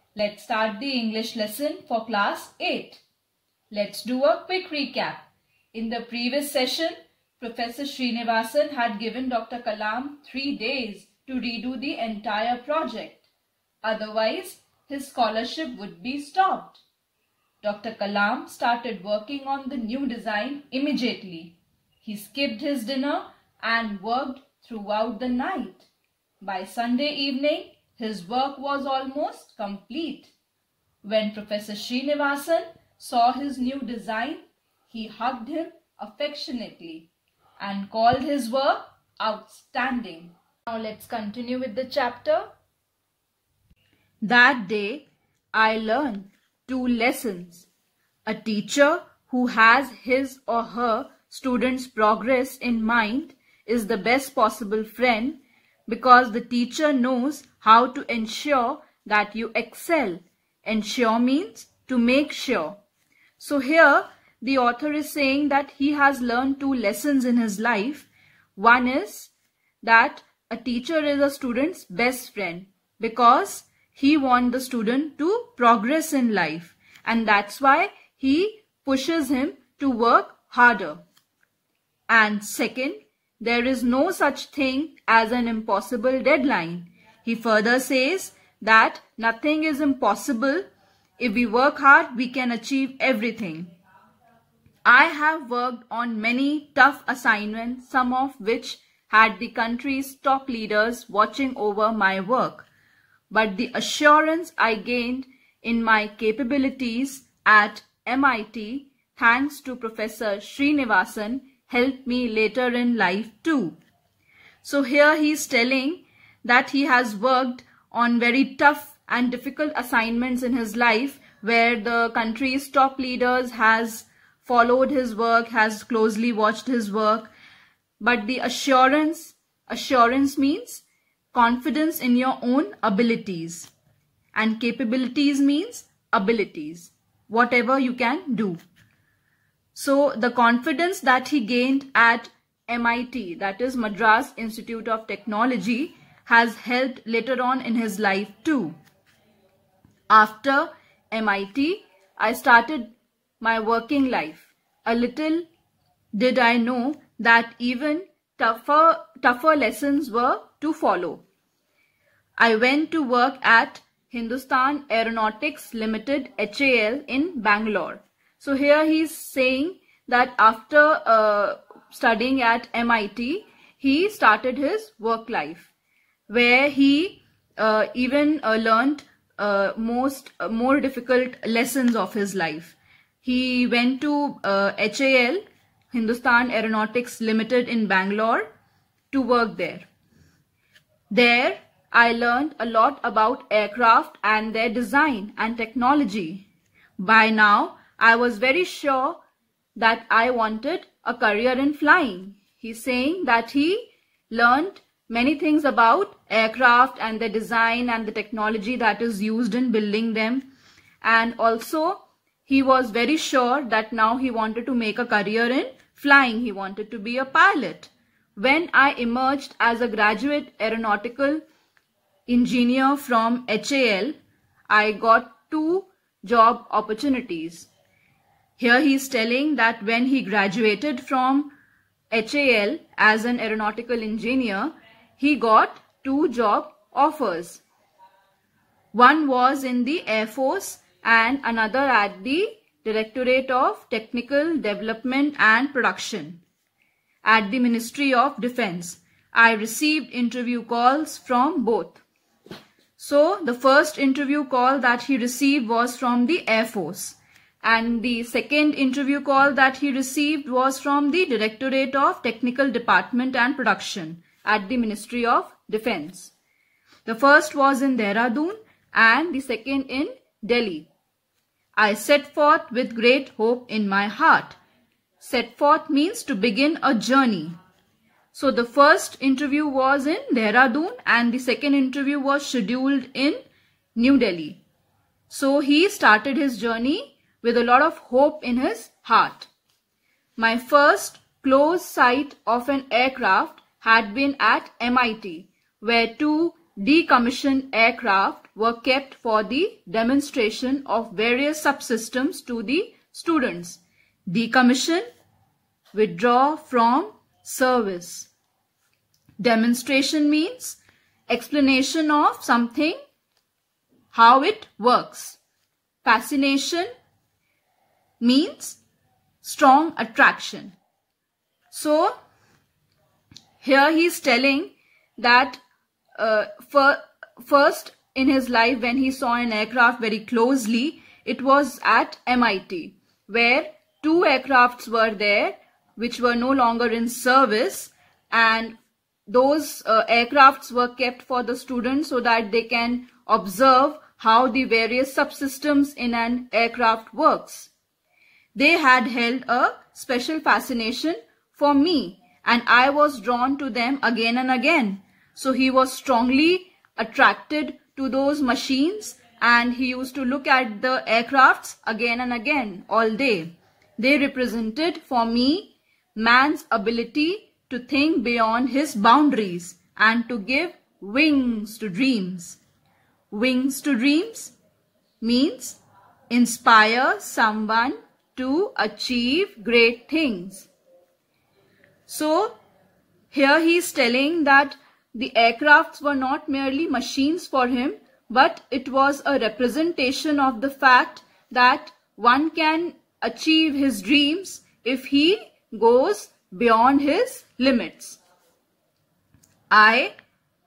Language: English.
Let's start the English lesson for class 8. Let's do a quick recap. In the previous session, Professor Srinivasan had given Dr. Kalam three days to redo the entire project. Otherwise, his scholarship would be stopped. Dr. Kalam started working on the new design immediately. He skipped his dinner and worked throughout the night. By Sunday evening, his work was almost complete. When Professor Srinivasan saw his new design, he hugged him affectionately and called his work outstanding. Now let's continue with the chapter. That day, I learned two lessons. A teacher who has his or her students' progress in mind is the best possible friend because the teacher knows how to ensure that you excel. Ensure means to make sure. So here the author is saying that he has learned two lessons in his life. One is that a teacher is a student's best friend because he wants the student to progress in life and that's why he pushes him to work harder. And second, there is no such thing as an impossible deadline. He further says that nothing is impossible. If we work hard, we can achieve everything. I have worked on many tough assignments, some of which had the country's top leaders watching over my work. But the assurance I gained in my capabilities at MIT, thanks to Professor Srinivasan, helped me later in life too. So here he is telling that he has worked on very tough and difficult assignments in his life where the country's top leaders has followed his work, has closely watched his work. But the assurance, assurance means confidence in your own abilities. And capabilities means abilities, whatever you can do. So the confidence that he gained at MIT, that is Madras Institute of Technology, has helped later on in his life too. After MIT, I started my working life. A little did I know that even tougher, tougher lessons were to follow. I went to work at Hindustan Aeronautics Limited HAL in Bangalore. So here he's saying that after uh, studying at MIT, he started his work life where he uh, even uh, learned uh, most uh, more difficult lessons of his life. He went to HAL, uh, Hindustan Aeronautics Limited in Bangalore to work there. There, I learned a lot about aircraft and their design and technology. By now, I was very sure that I wanted a career in flying. He's saying that he learned many things about aircraft and the design and the technology that is used in building them. And also, he was very sure that now he wanted to make a career in flying. He wanted to be a pilot. When I emerged as a graduate aeronautical engineer from HAL, I got two job opportunities. Here he is telling that when he graduated from HAL as an aeronautical engineer, he got two job offers. One was in the Air Force and another at the Directorate of Technical Development and Production at the Ministry of Defense. I received interview calls from both. So the first interview call that he received was from the Air Force and the second interview call that he received was from the Directorate of Technical Department and Production at the Ministry of Defense. The first was in Dehradun and the second in Delhi. I set forth with great hope in my heart. Set forth means to begin a journey. So the first interview was in Dehradun and the second interview was scheduled in New Delhi. So he started his journey with a lot of hope in his heart. My first close sight of an aircraft had been at MIT, where two decommissioned aircraft were kept for the demonstration of various subsystems to the students. Decommission, withdraw from service. Demonstration means explanation of something, how it works. Fascination means strong attraction. So, here he is telling that uh, for, first in his life when he saw an aircraft very closely, it was at MIT where two aircrafts were there which were no longer in service and those uh, aircrafts were kept for the students so that they can observe how the various subsystems in an aircraft works. They had held a special fascination for me and I was drawn to them again and again. So he was strongly attracted to those machines and he used to look at the aircrafts again and again all day. They represented for me man's ability to think beyond his boundaries and to give wings to dreams. Wings to dreams means inspire someone to achieve great things. So here he is telling that the aircrafts were not merely machines for him, but it was a representation of the fact that one can achieve his dreams if he goes beyond his limits. I